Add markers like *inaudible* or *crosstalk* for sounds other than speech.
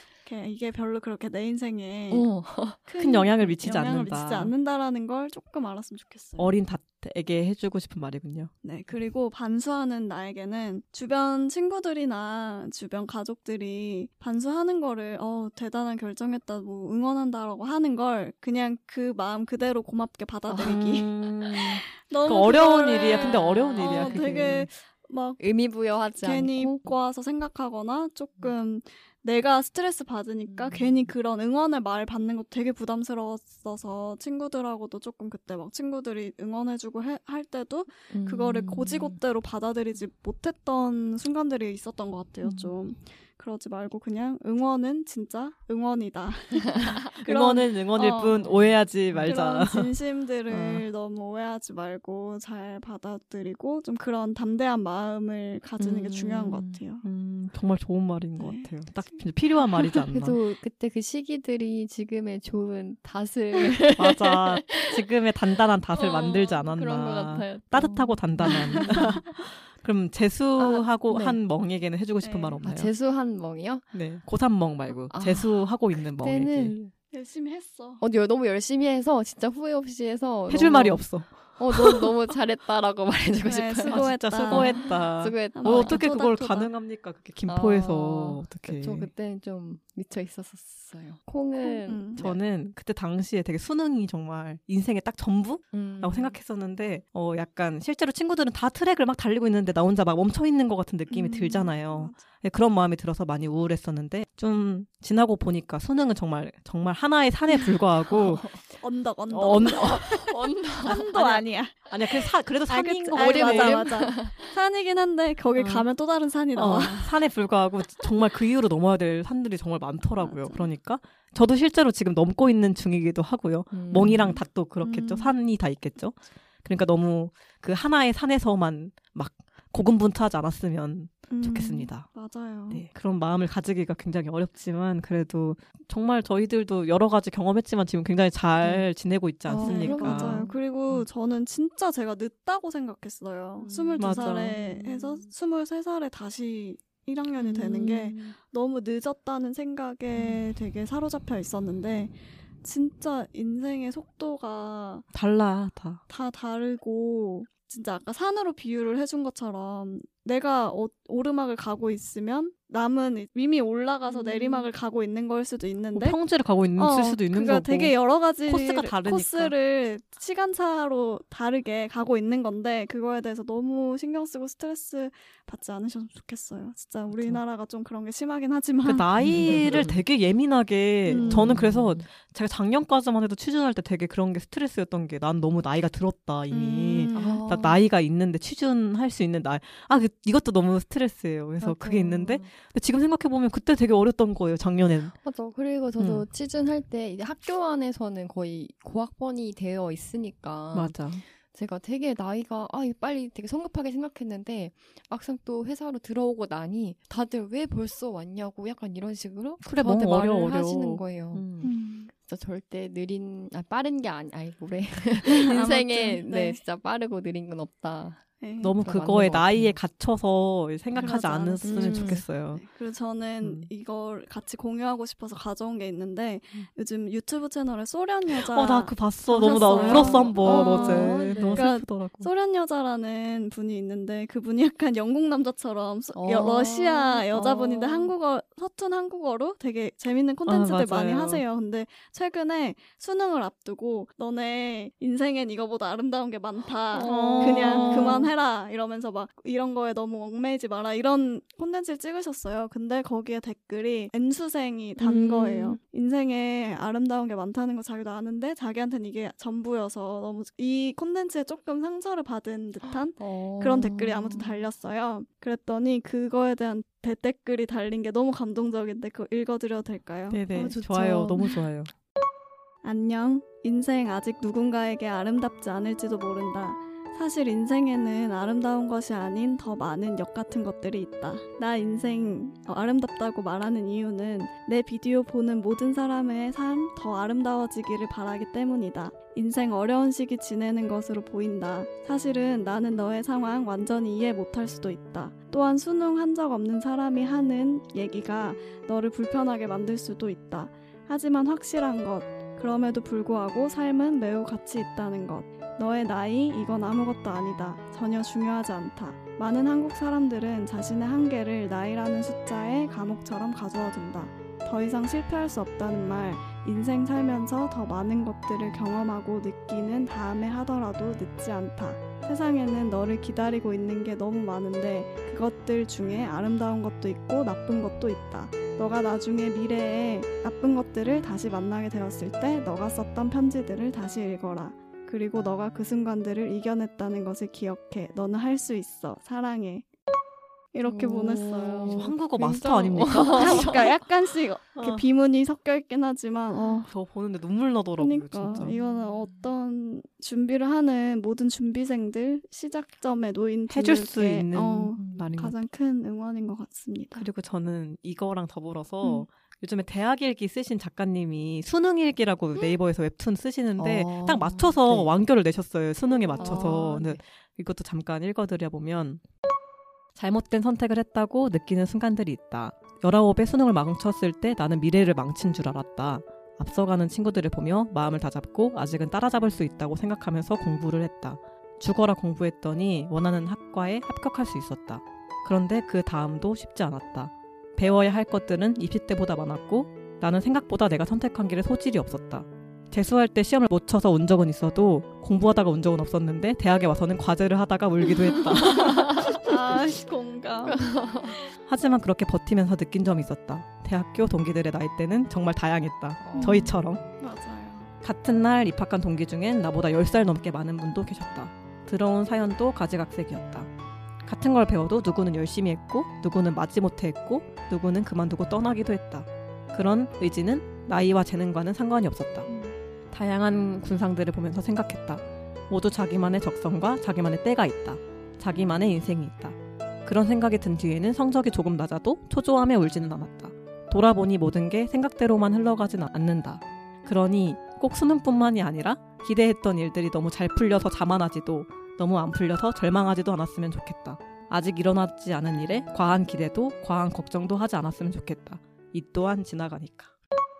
이게 별로 그렇게 내 인생에 어. *laughs* 큰 영향을 미치지 영향을 않는다. 미치지 않는다라는 걸 조금 알았으면 좋겠어요. 어린 닷에게 해주고 싶은 말이군요. 네, 그리고 반수하는 나에게는 주변 친구들이나 주변 가족들이 반수하는 거를 어 대단한 결정했다, 뭐 응원한다라고 하는 걸 그냥 그 마음 그대로 고맙게 받아들이기. 음, *laughs* 너무 그 어려운 그거를, 일이야. 근데 어려운 일이야. 어, 그게. 되게 막 의미 부여하지 괜히 않고. 입고 와서 생각하거나 조금 내가 스트레스 받으니까 음. 괜히 그런 응원의 말 받는 것도 되게 부담스러웠어서 친구들하고도 조금 그때 막 친구들이 응원해주고 해- 할 때도 그거를 음. 고지고대로 받아들이지 못했던 순간들이 있었던 것 같아요 음. 좀 그러지 말고 그냥 응원은 진짜 응원이다 *laughs* 그런- 응원은 응원일 어, 뿐 오해하지 말자. 그런 진심들을 너무 오해하지 말고 잘 받아들이고 좀 그런 담대한 마음을 가지는 게 중요한 것 음. 같아요. 음, 정말 좋은 말인 것 네. 같아요. 딱 진짜 필요한 말이지 않나. 그래도 그때 그 시기들이 지금의 좋은 닷을 *laughs* 맞아. 지금의 단단한 닷을 어, 만들지 않았나. 그런 것 같아요. 따뜻하고 단단한. *laughs* 그럼 재수하고 아, 네. 한 멍에게는 해주고 싶은 네. 말 아, 없나요? 재수한 멍이요? 네, 고3 멍 말고 아, 재수하고 있는 멍에게 열심히 했어. 어, 너무 열심히 해서 진짜 후회 없이 해서 해줄 너무- 말이 없어. 어, 너 너무 잘했다라고 말해주고 네, 싶어요. 수고했다. 아, 수고했다. 수고했다. 어, 어떻게 그걸 토닥토닥. 가능합니까? 그게 김포에서 어, 어떻게? 저 그때는 좀 미쳐 있었었어요. 콩은 음. 저는 그때 당시에 되게 수능이 정말 인생의 딱 전부라고 음. 생각했었는데, 어, 약간 실제로 친구들은 다 트랙을 막 달리고 있는데 나 혼자 막 멈춰 있는 것 같은 느낌이 음, 들잖아요. 맞아. 네, 그런 마음이 들어서 많이 우울했었는데, 좀 지나고 보니까 수능은 정말, 정말 하나의 산에 불과하고, *laughs* 언덕 언덕 어, 언, *laughs* 언더. 산도 아니야. 아니야, 그 사, 그래도 산인 알겠지? 거 같아. 맞아 맞아. *laughs* 산이긴 한데 거기 어. 가면 또 다른 산이 어, 나와. 산에 불과하고 정말 그 이후로 넘어야 될 산들이 정말 많더라고요. 맞아. 그러니까 저도 실제로 지금 넘고 있는 중이기도 하고요. 음. 멍이랑 닭도 그렇겠죠. 음. 산이 다 있겠죠. 그러니까 너무 그 하나의 산에서만 막 고군분투하지 않았으면 음, 좋겠습니다. 맞아요. 네, 그런 마음을 가지기가 굉장히 어렵지만 그래도 정말 저희들도 여러 가지 경험했지만 지금 굉장히 잘 지내고 있지 어, 않습니까? 그럼 맞아요. 그리고 음. 저는 진짜 제가 늦다고 생각했어요. 음. 22살에 맞아. 해서 23살에 다시 1학년이 되는 게 음. 너무 늦었다는 생각에 되게 사로잡혀 있었는데 진짜 인생의 속도가 달라 다. 다 다르고 진짜 아까 산으로 비유를 해준 것처럼 내가 어- 오르막을 가고 있으면 남은 이미 올라가서 음. 내리막을 가고 있는 걸 수도 뭐 있는데 평지를 가고 있는 어, 수도 있는 그러니까 거고. 되게 여러 가지 코스가 다르니까. 코스를 시간차로 다르게 가고 있는 건데 그거에 대해서 너무 신경 쓰고 스트레스 받지 않으셨으면 좋겠어요. 진짜 우리나라가 좀 그런 게 심하긴 하지만 그 나이를 되게 예민하게 음. 저는 그래서 제가 작년까지만 해도 취준할 때 되게 그런 게 스트레스였던 게 난 너무 나이가 들었다 이미 음. 아. 나 나이가 있는데 취준할 수 있는 나이 아 그, 이것도 너무 스트레스예요 그래서 맞아. 그게 있는데 근데 지금 생각해 보면 그때 되게 어렸던 거예요 작년엔 맞아. 그리고 저도 음. 취준할 때 이제 학교 안에서는 거의 고학번이 되어 있으니까 맞아 제가 되게 나이가 아 빨리 되게 성급하게 생각했는데 막상 또 회사로 들어오고 나니 다들 왜 벌써 왔냐고 약간 이런 식으로 그래, 저한테 말을 어려워, 어려워. 하시는 거예요. 음. 음. 진짜 절대 느린 아 빠른 게 아니 아이 뭐래 *laughs* 인생에 아무튼, 네. 네. 진짜 빠르고 느린 건 없다. 네. 너무 그거 그거에 나이에. 갇혀서 생각하지 않았으면 않았으면. 좋겠어요 네, 그리고 저는 음. 이걸 같이 공유하고 싶어서 가져온 게 있는데 음. 요즘 유튜브 채널에 소련 여자 어나 그 봤어 너무 나 보셨어요? 울었어 한번 어, 어제 네. 너무 그러니까 슬프더라고 소련 여자라는 분이 있는데 그분이 약간 영국 남자처럼 소- 어. 여- 러시아 여자분인데 어. 한국어 서툰 한국어로 되게 재밌는 콘텐츠들 아. 많이 하세요. 근데 최근에 수능을 앞두고 너네 인생엔 이거보다 아름다운 게 많다. 어. 그냥 그만해라 이러면서 막 이런 거에 너무 얽매이지 마라 이런 콘텐츠를 찍으셨어요. 근데 거기에 댓글이 N수생이 단 음. 거예요. 인생에 아름다운 게 많다는 거 자기도 아는데 자기한테는 이게 전부여서 너무 이 콘텐츠에 조금 상처를 받은 듯한 어. 그런 댓글이 아무튼 달렸어요. 그랬더니 그거에 대한 대댓글이 달린 게 너무 감동적인데 그거 읽어드려도 될까요? 네네 어. 좋아요 너무 좋아요 안녕. 인생 아직 누군가에게 아름답지 않을지도 모른다. 사실 인생에는 아름다운 것이 아닌 더 많은 역 같은 것들이 있다. 나 인생 어, 아름답다고 말하는 이유는 내 비디오 보는 모든 사람의 삶 더 아름다워지기를 바라기 때문이다. 인생 어려운 시기 지내는 것으로 보인다. 사실은 나는 너의 상황 완전히 이해 못할 수도 있다. 또한 수능 한 적 없는 사람이 하는 얘기가 너를 불편하게 만들 수도 있다. 하지만 확실한 것, 그럼에도 불구하고 삶은 매우 가치 있다는 것. 너의 나이, 이건 아무것도 아니다. 전혀 중요하지 않다. 많은 한국 사람들은 자신의 한계를 나이라는 숫자의 감옥처럼 가져와 둔다. 더 이상 실패할 수 없다는 말, 인생 살면서 더 많은 것들을 경험하고 느끼는 다음에 하더라도 늦지 않다. 세상에는 너를 기다리고 있는 게 너무 많은데 그것들 중에 아름다운 것도 있고 나쁜 것도 있다. 너가 나중에 미래에 나쁜 것들을 다시 만나게 되었을 때 너가 썼던 편지들을 다시 읽어라. 그리고 너가 그 순간들을 이겨냈다는 것을 기억해. 너는 할 수 있어. 사랑해. 이렇게 오. 보냈어요. 저 한국어 마스터 아닙니까? *laughs* 그러니까 약간씩 이렇게 어. 비문이 섞여 있긴 하지만 어, 저 보는데 눈물 나더라고요 그러니까 진짜 이거는 어떤 준비를 하는 모든 준비생들 시작점에 놓인 해줄 수 있는 어, 가장 큰 응원인 것 같습니다. 그리고 저는 이거랑 더불어서 음. 요즘에 대학 일기 쓰신 작가님이 수능 일기라고 네이버에서 웹툰 쓰시는데 어. 딱 맞춰서 네. 완결을 내셨어요. 수능에 맞춰서. 아, 근데 네. 이것도 잠깐 읽어드려 보면 잘못된 선택을 했다고 느끼는 순간들이 있다. 19에 수능을 망쳤을 때 나는 미래를 망친 줄 알았다. 앞서가는 친구들을 보며 마음을 다잡고 아직은 따라잡을 수 있다고 생각하면서 공부를 했다. 죽어라 공부했더니 원하는 학과에 합격할 수 있었다. 그런데 그 다음도 쉽지 않았다. 배워야 할 것들은 입시 때보다 많았고 나는 생각보다 내가 선택한 길에 소질이 없었다. 재수할 때 시험을 못 쳐서 운 적은 있어도 공부하다가 운 적은 없었는데 대학에 와서는 과제를 하다가 울기도 했다. *laughs* 아, 공감. *laughs* 하지만 그렇게 버티면서 느낀 점이 있었다. 대학교 동기들의 나이대는 정말 다양했다. 저희처럼. 맞아요. 같은 날 입학한 동기 중엔 나보다 10살 넘게 많은 분도 계셨다. 들어온 사연도 가지각색이었다. 같은 걸 배워도 누구는 열심히 했고, 누구는 마지못해 했고, 누구는 그만두고 떠나기도 했다. 그런 의지는 나이와 재능과는 상관이 없었다. 다양한 군상들을 보면서 생각했다. 모두 자기만의 적성과 자기만의 때가 있다. 자기만의 인생이 있다. 그런 생각이 든 뒤에는 성적이 조금 낮아도 초조함에 울지는 않았다. 돌아보니 모든 게 생각대로만 흘러가진 않는다. 그러니 꼭 수능뿐만이 아니라 기대했던 일들이 너무 잘 풀려서 자만하지도 너무 안 풀려서 절망하지도 않았으면 좋겠다. 아직 일어나지 않은 일에 과한 기대도 과한 걱정도 하지 않았으면 좋겠다. 이 또한 지나가니까.